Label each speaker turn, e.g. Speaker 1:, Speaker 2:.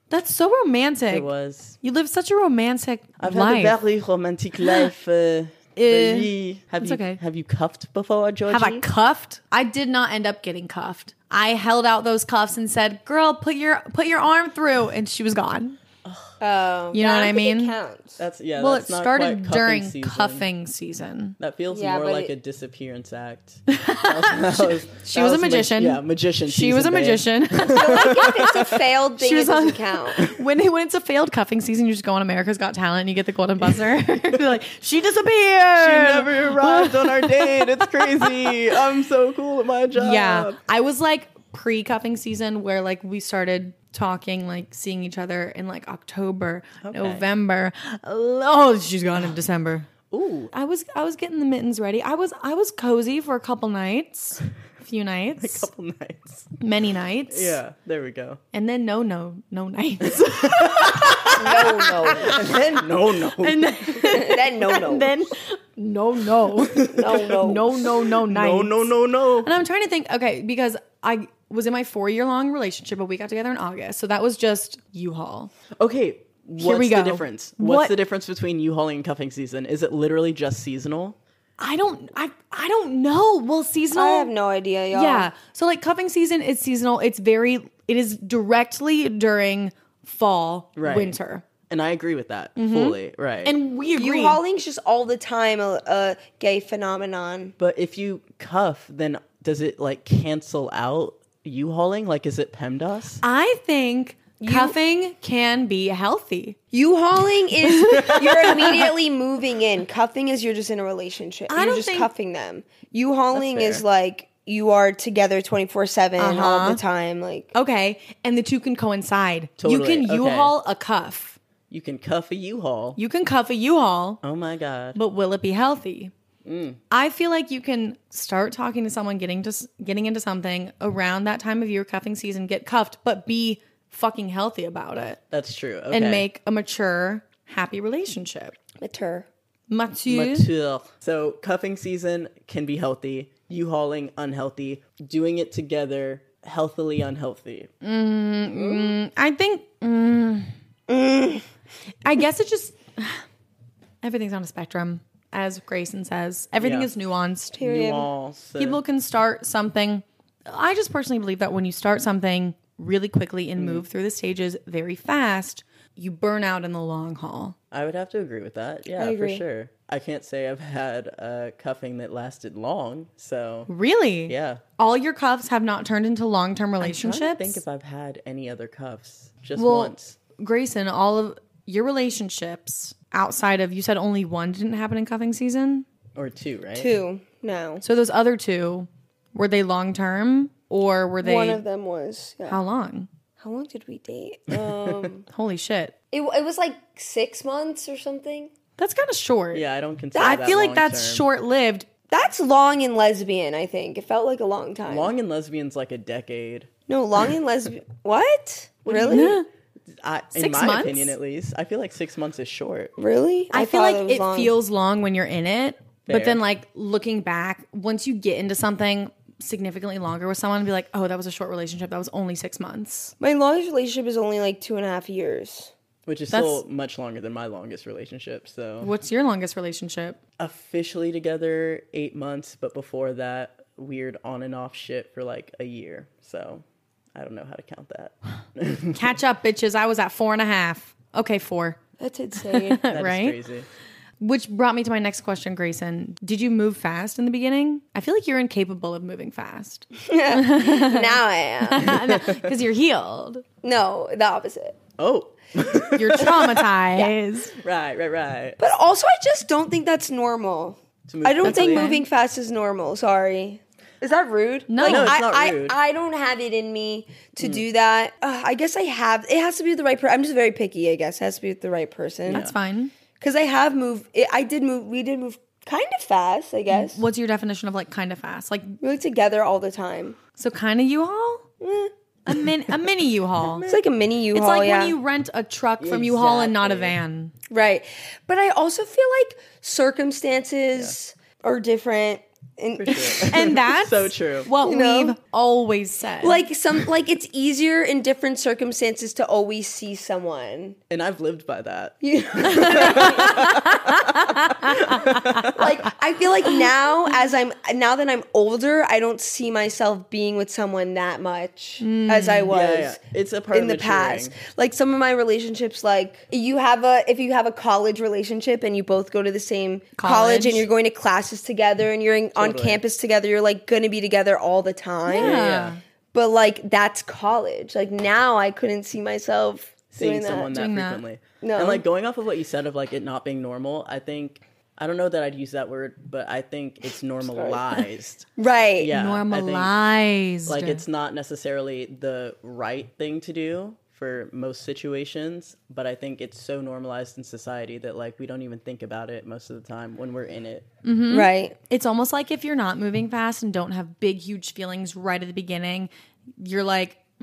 Speaker 1: That's so romantic.
Speaker 2: It was.
Speaker 1: You live such a romantic
Speaker 2: I've
Speaker 1: life.
Speaker 2: had a very romantic life. Uh, baby. Have
Speaker 1: it's
Speaker 2: you
Speaker 1: okay.
Speaker 2: have you cuffed before, Georgie?
Speaker 1: Have I cuffed? I did not end up getting cuffed. I held out those cuffs and said, "Girl, put your put your arm through," and she was gone.
Speaker 3: Oh,
Speaker 1: You know
Speaker 3: yeah,
Speaker 1: what I
Speaker 3: don't think
Speaker 1: mean?
Speaker 3: It counts.
Speaker 2: That's yeah.
Speaker 1: well, it
Speaker 2: that's not quite
Speaker 1: started
Speaker 2: cuffing
Speaker 1: during
Speaker 2: season.
Speaker 1: cuffing season.
Speaker 2: That feels
Speaker 3: Yeah,
Speaker 2: more
Speaker 3: but
Speaker 2: like
Speaker 3: it-
Speaker 2: a disappearance act. That was-
Speaker 1: She
Speaker 2: that
Speaker 1: was, a
Speaker 2: ma-
Speaker 1: magician.
Speaker 2: yeah, magician.
Speaker 1: She was a
Speaker 2: season, babe.
Speaker 1: magician.
Speaker 3: if it's a failed thing,
Speaker 1: She was
Speaker 3: it doesn't
Speaker 1: on-
Speaker 3: count.
Speaker 1: when it, when it's a failed cuffing season, you just go on America's Got Talent and you get the golden buzzer. You're like she disappeared.
Speaker 2: She never arrived on our date. It's crazy. I'm so cool at my job.
Speaker 1: Yeah. I was like pre cuffing season where like we started talking, like seeing each other in like October, November. Oh, she's gone in December.
Speaker 2: Ooh.
Speaker 1: I was I was getting the mittens ready. I was I was cozy for a couple nights. a Few nights,
Speaker 2: Couple nights.
Speaker 1: many nights,
Speaker 2: Yeah. There we go.
Speaker 1: and then no, no, no nights,
Speaker 3: No, no,
Speaker 2: And then no, no.
Speaker 1: and then,
Speaker 3: then no, no,
Speaker 1: and then no, no,
Speaker 3: no, no,
Speaker 1: no, no, no nights,
Speaker 2: no, no, no, no.
Speaker 1: And I'm trying to think, okay, because I was in my four year long relationship, but we got together in August. So that was just U Haul.
Speaker 2: Okay. what's
Speaker 1: we
Speaker 2: the
Speaker 1: go.
Speaker 2: difference?
Speaker 1: What-
Speaker 2: What's the difference between you hauling and cuffing season? Is it literally just seasonal?
Speaker 1: I don't I I don't know. Well, seasonal
Speaker 3: I have no idea, y'all.
Speaker 1: Yeah. So like cuffing season, it's seasonal. It's very it is directly during fall,
Speaker 2: Right.
Speaker 1: winter.
Speaker 2: And I agree with that fully. Right.
Speaker 1: Mm-hmm. And we agree.
Speaker 3: You hauling's just all the time a, a gay phenomenon.
Speaker 2: But if you cuff, then does it like cancel out you hauling? Like, is it PEMDAS?
Speaker 1: I think cuffing can be healthy.
Speaker 3: You hauling is you're immediately moving in. Cuffing is you're just in a relationship.
Speaker 1: I
Speaker 3: you're
Speaker 1: don't
Speaker 3: just
Speaker 1: think-
Speaker 3: cuffing them. You hauling
Speaker 2: fair.
Speaker 3: is like you are together 24/7 all
Speaker 1: Uh-huh.
Speaker 3: the time like
Speaker 1: Okay. And the two can coincide. You
Speaker 2: Totally.
Speaker 1: can
Speaker 2: Okay.
Speaker 1: U haul a cuff.
Speaker 2: You can cuff a U haul.
Speaker 1: You can cuff a U haul,
Speaker 2: Oh my God.
Speaker 1: but will it be healthy?
Speaker 2: Mm.
Speaker 1: I feel like you can start talking to someone, getting to s- getting into something around that time of year, cuffing season, get cuffed, but be fucking healthy about it
Speaker 2: That's true. Okay.
Speaker 1: and make a mature, happy relationship.
Speaker 3: mature.
Speaker 1: Mature.
Speaker 2: Mature. So, cuffing season can be healthy, you hauling unhealthy, doing it together healthily unhealthy.
Speaker 1: Mm-hmm. I think. mm, I guess it just everything's on a spectrum, as Grayson says. Everything
Speaker 2: Yeah.
Speaker 1: is nuanced.
Speaker 2: Nuance.
Speaker 1: People can start something. I just personally believe that when you start something really quickly and
Speaker 2: Mm.
Speaker 1: move through the stages very fast, you burn out in the long haul.
Speaker 2: I would have to agree with that. Yeah,
Speaker 3: agree.
Speaker 2: for sure. I can't say I've had uh, cuffing that lasted long. So,
Speaker 1: Really?
Speaker 2: yeah.
Speaker 1: All your cuffs have not turned into long term
Speaker 2: I'm
Speaker 1: relationships.
Speaker 2: trying to think if I've had any other cuffs just
Speaker 1: Well,
Speaker 2: once.
Speaker 1: Grayson, all of your relationships outside of you said only one didn't happen in cuffing season.
Speaker 2: Or two, right?
Speaker 3: Two. No.
Speaker 1: So those other two, were they long term or were they
Speaker 3: One of them was yeah.
Speaker 1: how long?
Speaker 3: How long did we date? Um,
Speaker 1: Holy shit.
Speaker 3: it, it was like six months or something.
Speaker 1: That's kind of short.
Speaker 2: Yeah, I don't consider
Speaker 1: I
Speaker 2: that
Speaker 1: feel like
Speaker 2: long
Speaker 1: that's
Speaker 2: term.
Speaker 1: short lived.
Speaker 3: That's long and lesbian. I think it felt like a long time.
Speaker 2: Long and lesbians like a decade.
Speaker 3: no, long and lesbian. what? Really?
Speaker 2: I, in
Speaker 1: Six
Speaker 2: my
Speaker 1: months?
Speaker 2: opinion, at least, I feel like six months is short.
Speaker 3: Really?
Speaker 1: I, feel
Speaker 3: thought
Speaker 1: like
Speaker 3: was
Speaker 1: it
Speaker 3: long.
Speaker 1: feels long when you're in it. But
Speaker 2: Fair.
Speaker 1: then like looking back, once you get into something significantly longer with someone, be like, oh, that was a short relationship. That was only six months.
Speaker 3: My longest relationship is only like two and a half years.
Speaker 2: which is
Speaker 1: That's-
Speaker 2: still much longer than my longest relationship. So
Speaker 1: What's your longest relationship?
Speaker 2: officially together eight months, but before that, weird on and off shit for like a year. So I don't know how to count that.
Speaker 1: Catch up, bitches. I was at four and a half. Okay, four.
Speaker 3: That's insane.
Speaker 2: That's
Speaker 1: Right?
Speaker 2: crazy.
Speaker 1: Which brought me to my next question, Grayson. Did you move fast in the beginning? I feel like you're incapable of moving fast
Speaker 3: now I am.
Speaker 1: because you're healed,
Speaker 3: No, the opposite.
Speaker 2: Oh,
Speaker 1: you're traumatized.
Speaker 2: right, right, right.
Speaker 3: But also, I just don't think that's normal.
Speaker 2: To move
Speaker 3: I don't think
Speaker 2: quickly.
Speaker 3: moving fast is normal. Sorry. Is that rude?
Speaker 1: No.
Speaker 3: Like,
Speaker 1: No, it's
Speaker 3: I,
Speaker 2: not
Speaker 3: I,
Speaker 2: rude.
Speaker 3: I don't have it in me to do that. Uh, I guess I have. It has to be with the right person. I'm just very picky. I guess it has to be with the right person.
Speaker 1: That's fine.
Speaker 3: Because I have moved. It, I did move. We did move kind of fast. I guess
Speaker 1: What's your definition of like kind of fast? Like
Speaker 3: we were together all the time.
Speaker 1: so kind of U-Haul?
Speaker 2: Eh.
Speaker 1: A min a mini U-Haul.
Speaker 3: It's like a mini U-Haul.
Speaker 1: It's like
Speaker 3: yeah.
Speaker 1: when you rent a truck from U-Haul and not a
Speaker 2: Exactly.
Speaker 1: van.
Speaker 3: Right. But I also feel like circumstances are different. And
Speaker 1: And that's
Speaker 2: So true.
Speaker 1: What
Speaker 3: know?
Speaker 1: we've always said.
Speaker 3: like some like it's easier in different circumstances to always see someone.
Speaker 2: And I've lived by that.
Speaker 3: Like I feel like now as I'm now that I'm older, I don't see myself being with someone that much as I was.
Speaker 2: Mm. Yeah, yeah. It's a part
Speaker 3: in the
Speaker 2: of
Speaker 3: past.
Speaker 2: maturing.
Speaker 3: Like some of my relationships, like you have a if you have a college relationship and you both go to the same college,
Speaker 1: College.
Speaker 3: and you're going to classes together and you're in, on
Speaker 2: Totally.
Speaker 3: campus together, you're like going to be together all the time.
Speaker 2: Yeah.
Speaker 3: But like that's college. Like now I couldn't see myself
Speaker 2: Seeing
Speaker 3: doing that.
Speaker 2: someone that
Speaker 1: Doing that.
Speaker 2: frequently.
Speaker 3: No.
Speaker 2: And like going off of what you said of like it not being normal, I think I don't know that I'd use that word, but I think it's normalized.
Speaker 3: right.
Speaker 2: Yeah. I think-
Speaker 1: normalized.
Speaker 2: like it's not necessarily the right thing to do for most situations but i think it's so normalized in society that like we don't even think about it most of the time when we're in it
Speaker 3: Right.
Speaker 1: it's almost like if you're not moving fast and don't have big huge feelings right at the beginning you're like